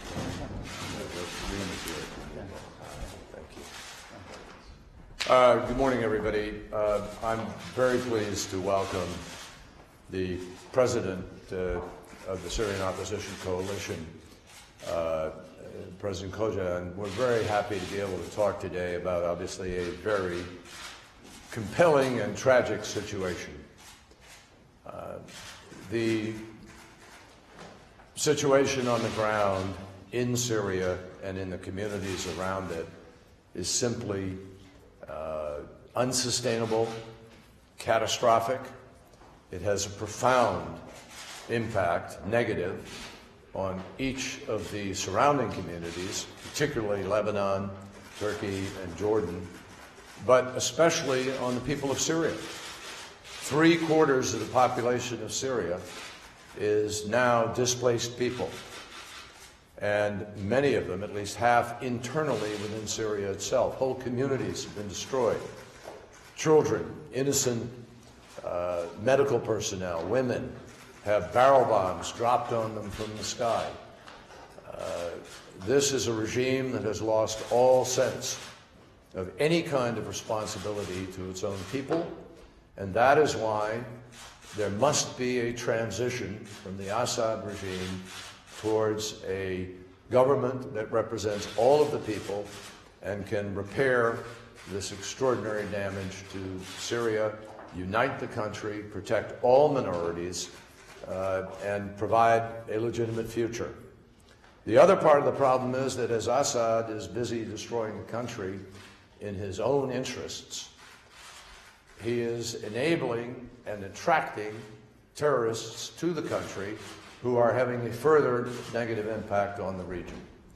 Uh, good morning, everybody. Uh, I'm very pleased to welcome the president uh, of the Syrian Opposition Coalition, uh, President Khoja, and we're very happy to be able to talk today about obviously a very compelling and tragic situation. Uh, the situation on the ground in Syria and in the communities around it is simply uh, unsustainable, catastrophic. It has a profound impact, negative, on each of the surrounding communities, particularly Lebanon, Turkey, and Jordan, but especially on the people of Syria. Three quarters of the population of Syria is now displaced people, and many of them, at least half, internally within Syria itself. Whole communities have been destroyed. Children, innocent uh, medical personnel, women, have barrel bombs dropped on them from the sky. Uh, this is a regime that has lost all sense of any kind of responsibility to its own people, and that is why there must be a transition from the Assad regime towards a government that represents all of the people and can repair this extraordinary damage to Syria, unite the country, protect all minorities, uh, and provide a legitimate future. The other part of the problem is that as Assad is busy destroying the country in his own interests, he is enabling and attracting terrorists to the country who are having a further negative impact on the region.